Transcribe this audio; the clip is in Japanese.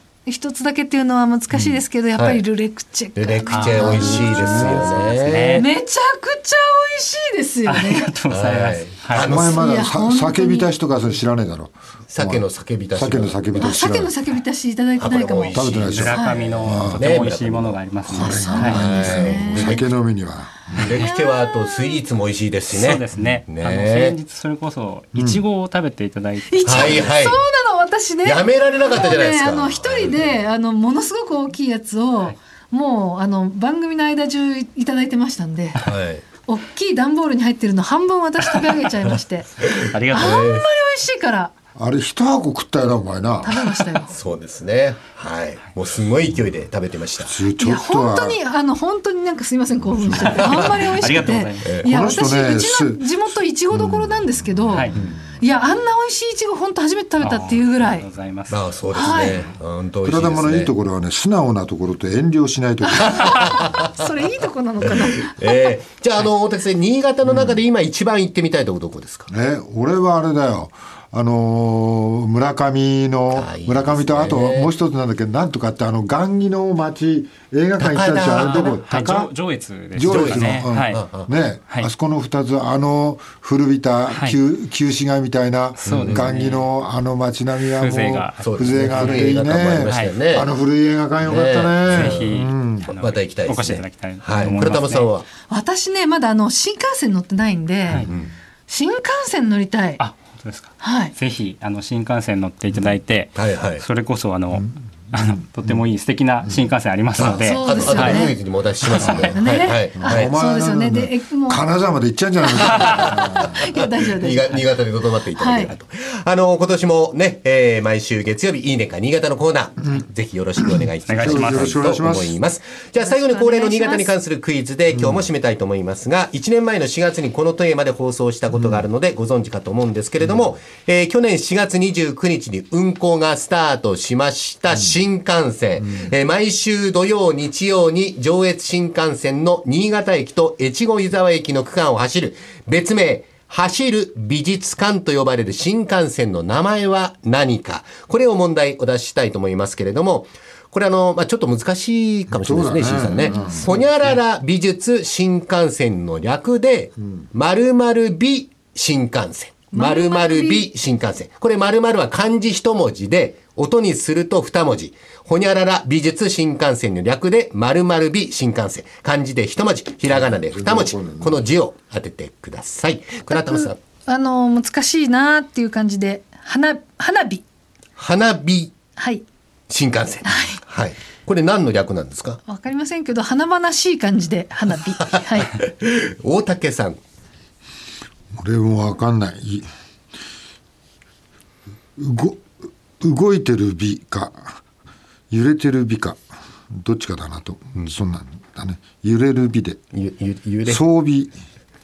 一つだけっていうのは難しいですけど、やっぱりルレクチェかルレクチェ美味しいですよね。めちゃくちゃ美味しいですよありねがとうございます。はいはいお前まいやださ本当に叫び出しとかそれ知らねえだろ。鮭の叫び出し。酒の叫びあ出し知ら鮭ないの。酒びたしいただいてないかもあこれも美味しい食べてないでしょ。村上のとても美味しいものがありますので、はい酒飲みには。ルレクチェはあとスイーツも美味しいですしね。そうですね。あのね先日それこそいちごを食べていただいて、一応はいはいそうなの私ねやめられなかったじゃないですかもうねあの一人であのものすごく大きいやつを、もうあの番組の間中いただいてましたん ではい。大きい段ボールに入ってるの半分私食べ上げちゃいましてありがあとんうまごりざい美ます。味しいからあれ一箱食ったよな、お前な。食べましたよそうですね。はい。もうすごい勢いで食べてました。ちょいっやと本は。当にあの本当になんかすいません興奮しちゃってあんまり美味しくてありがとうございますやこの人私ねうちのす地元いちごどころなんですけど、んはいい、やあんな美味しいいちご本当初めて食べたっていうぐらありい がとうございます。まあそうですね。本当美味し倉いです玉ね。のいいところはね、素直なところと遠慮しないとこそれいいとこなのかなええ じゃああの大竹さん新潟の中で今一番行ってみたいとこどこですか。ろ。ね、俺はあれだよ。あのー村上のあいいですね村上とあともう一つなんだけどなんとかってあの雁木の町映画館行ったでしょ高田あれどこはい、高上上越です上越の、ね。うんはい。ね、はいあそこの二つあの古びたはい旧旧市街みたいなそうですね雁木のあの街並みはもう風情がそうですね風情があっていいね古い映画館もありましたよねあの古い映画館よかったねぜひ、あのまた行きたいですね。お越しいただきたいと思います、はね。い。倉玉さんは。私ねまだあの新幹線乗ってないんで、新幹線乗りたいあ、当ですか。はい。ぜひあの新幹線乗っていただいて、はいはいそれこそあの、あのとてもいい素敵な新幹線ありますので、あそうですよねはあとい2ヶ月にもお出ししますので。ねはいはいあそうですよね。お前で、え、もう、金沢まで行っちゃうんじゃないかいや、大丈夫で新す。潟新潟でとどまっていただければと、あの今年もね、えー毎週月曜日いいねか新潟のコーナー、ぜひよろしくお願いいたお願いしますと思いますじゃあ最後に恒例の新潟に関するクイズで今日も締めたいと思いますが、1年前の4月にこのテーマで放送したことがあるのでご存知かと思うんですけれども、えー去年4月29日に運行がスタートしました新幹線、えー毎週土曜日曜に上越新幹線の新潟駅と越後湯沢駅の区間を走る別名走る美術館と呼ばれる新幹線の名前は何かこれを問題お出ししたいと思いますけれども、これあの、まあ、ちょっと難しいかもしれないですね、そう石井さだんねね。ほにゃらら美術新幹線の略で、〇〇美新幹線。〇〇美新幹線。これ〇〇は漢字一文字で、音にすると二文字。ほにゃらら美術新幹線の略で、〇〇美新幹線。漢字で一文字、ひらがなで二文字。この字を当ててください。倉玉さん。あの、難しいなーっていう感じで、花、花火。花火はい。新幹線。はい。これ何の略なんですかわかりませんけど、華々しい感じで、花火。はい。大竹さん。俺もわかんないうご動いてる美か揺れてる美かどっちかだなと、そんなんだね揺れる美でゆ、ゆ、ゆれ。装備